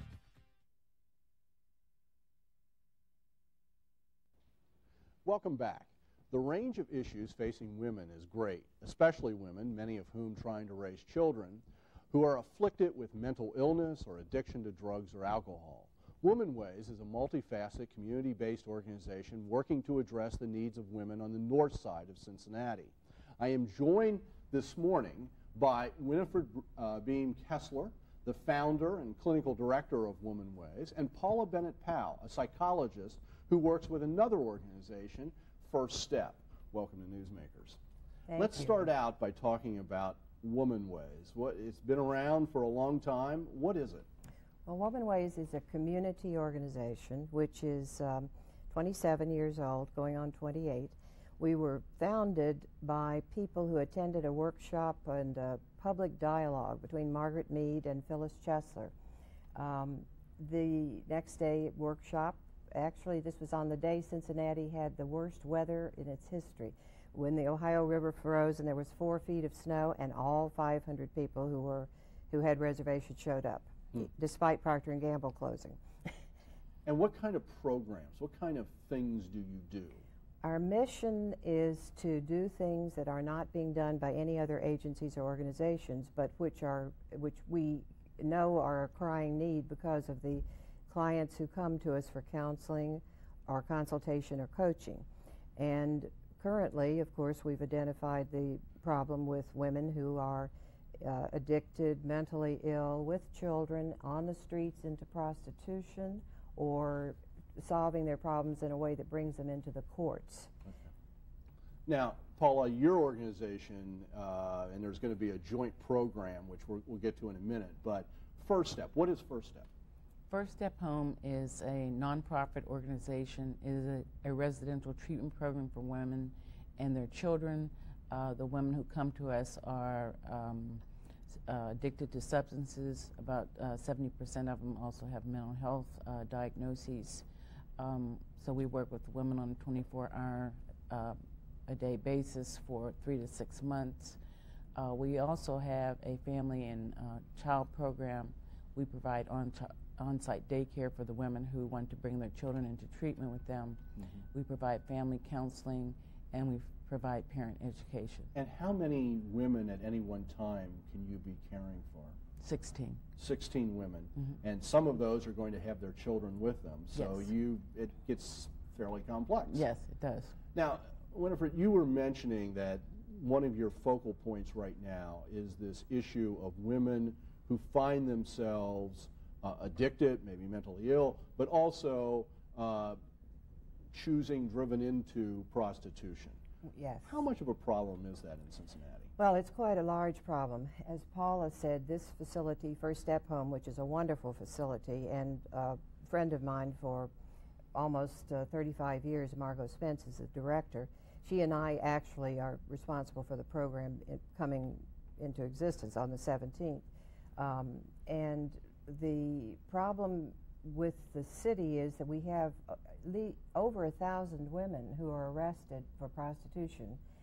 Welcome back. The range of issues facing women is great, especially women, many of whom trying to raise children, who are afflicted with mental illness or addiction to drugs or alcohol. Womanways is a multifaceted, community-based organization working to address the needs of women on the north side of Cincinnati. I am joined this morning by Winifred uh, Beam Kessler, the founder and clinical director of Womanways, and Paula Bennett Powell, a psychologist who works with another organization, First Step. Welcome to Newsmakers. Thank Let's you. start out by talking about Womanways. What, it's been around for a long time. What is it? Well, Womanways is a community organization which is um, 27 years old, going on 28. We were founded by people who attended a workshop and a public dialogue between Margaret Mead and Phyllis Chesler. Um, the next day workshop, actually this was on the day Cincinnati had the worst weather in its history when the Ohio River froze and there was four feet of snow and all 500 people who were who had reservations showed up hmm. despite Procter & Gamble closing. and what kind of programs, what kind of things do you do? Our mission is to do things that are not being done by any other agencies or organizations, but which are which we know are a crying need because of the clients who come to us for counseling or consultation or coaching. And currently, of course, we've identified the problem with women who are uh, addicted, mentally ill, with children on the streets into prostitution or solving their problems in a way that brings them into the courts. Okay. Now, Paula, your organization, uh, and there's going to be a joint program, which we will get to in a minute, but First Step, what is First Step? First Step Home is a nonprofit organization, it is a, a residential treatment program for women and their children. Uh, the women who come to us are um, uh, addicted to substances. About 70% uh, of them also have mental health uh, diagnoses. Um, so we work with women on a 24-hour uh, a day basis for three to six months. Uh, we also have a family and uh, child program. We provide on on-site daycare for the women who want to bring their children into treatment with them. Mm-hmm. We provide family counseling, and we provide parent education. And how many women at any one time can you be caring for? 16. 16 women, Mhm. and some of those are going to have their children with them. So Yes. you, it gets fairly complex. Yes, it does. Now, Winifred, you were mentioning that one of your focal points right now is this issue of women who find themselves uh, addicted, maybe mentally ill, but also uh, choosing driven into prostitution. Yes. How much of a problem is that in Cincinnati? Well, it's quite a large problem. As Paula said, this facility, First Step Home, which is a wonderful facility, and a friend of mine for almost uh, 35 years, Margot Spence, is the director. She and I actually are responsible for the program in coming into existence on the 17th. Um, and the problem with the city is that we have uh, over a thousand women who are arrested for prostitution.